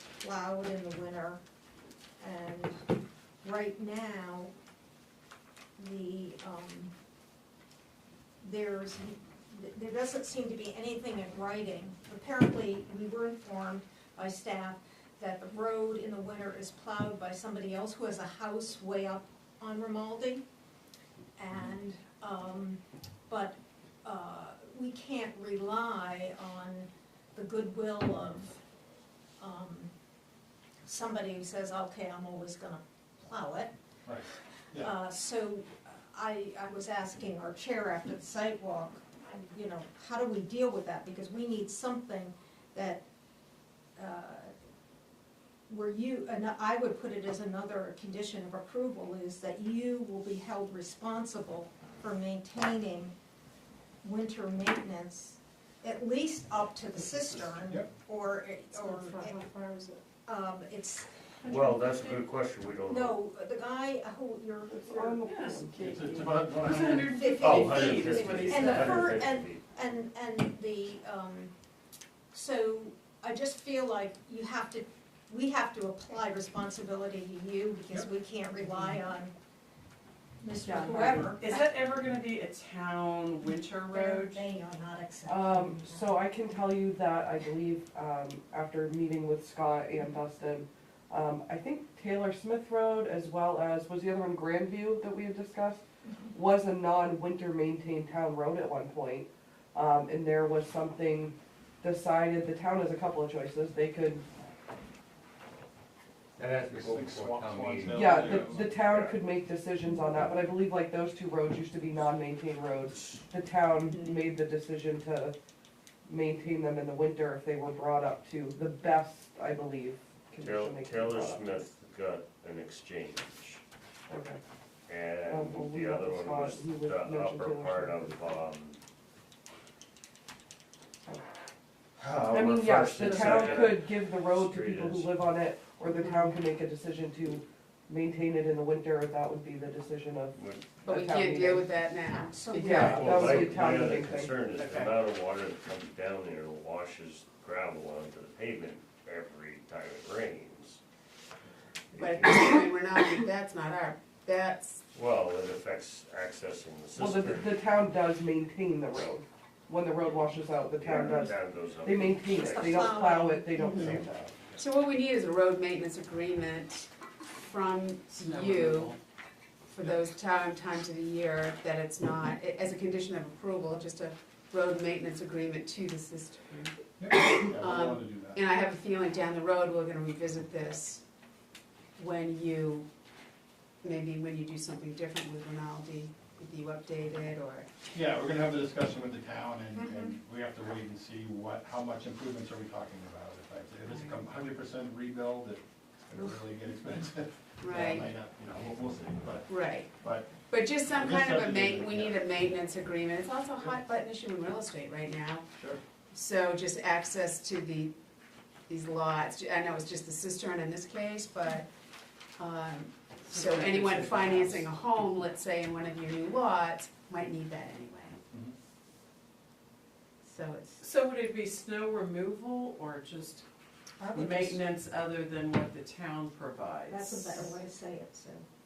plowed in the winter. And right now, the, um, there's, there doesn't seem to be anything in writing. Apparently, we were informed by staff that the road in the winter is plowed by somebody else who has a house way up on Romaldi. And, um, but, uh, we can't rely on the goodwill of, um, somebody who says, okay, I'm always gonna plow it. Right, Uh, so I, I was asking our chair after the sidewalk, you know, how do we deal with that? Because we need something that, uh, where you, and I would put it as another condition of approval is that you will be held responsible for maintaining winter maintenance, at least up to the cistern, Yep. or, or, far is it? um, it's, Well, that's a good question, we don't know. no, the guy who, your, It's your on the Yeah. piece of cake. It's- it's about- about- Oh, 150 is what he And the said. fir- 150 and- feet. And, and the, um, so I just feel like you have to, we have to apply responsibility to you because we can't rely on Mr. John Whoever. Is that ever gonna be a town winter road? They are not accepting. Um, so I can tell you that I believe, um, after meeting with Scott and Dustin, um, I think Taylor Smith Road as well as, was the other one Grandview that we had discussed? Was a non-winter maintained town road at one point. Um, and there was something decided, the town has a couple of choices, they could, That has to go Big before swamp town swans meeting. now. yeah, yeah. the, the town could make decisions on that, but I believe like those two roads used to be non-maintained roads. The town Mhm. made the decision to maintain them in the winter if they were brought up to the best, I believe, Tail- condition they could be Taylor brought up to. Smith got an exchange, Okay. and the other one was the upper part of, um, I mean, over yes, First the and town Second. could give the road to Street people is- who live on it, or the town can make a decision to maintain it in the winter, that would be the decision of, Would- But we can't deal with that now. So Yeah, that Well, my, was the town my other meeting thing. concern is the Okay. amount of water that comes down there washes gravel onto the pavement every time it rains. But we're not, that's not our, that's, Well, it affects access in the well, the, system. the town does maintain the road. When the road washes out, the town does, they maintain It's the it, they don't plowing. plow it, they don't Mm-hmm. sand it. so what we need is a road maintenance agreement from you for those time, times of the year that it's not, a- as a condition of approval, just a road maintenance agreement to the system. Yeah, I wanted to do that. And I have a feeling down the road, we're gonna revisit this when you, maybe when you do something different with Rinaldi, if you update it or, Yeah, we're gonna have a discussion with the town and, and Mm-hmm. we have to wait and see what, how much improvements are we talking about? If I- If it's a hundred percent rebuild, it's gonna really get expensive. Yeah, it right, might not, You know, we'll, we'll see, but, right. but, But just some Just kind of a something ma, we to- need a maintenance agreement, it's also a hot button issue in real estate right now. sure. So just access to the, these lots, I know it's just the cistern in this case, but, um, so anyone financing a home, let's say in one of your new lots, might need that anyway. Mhm. So it's, So would it be snow removal or just I would just- maintenance other than what the town provides? That's a better way to say it, so.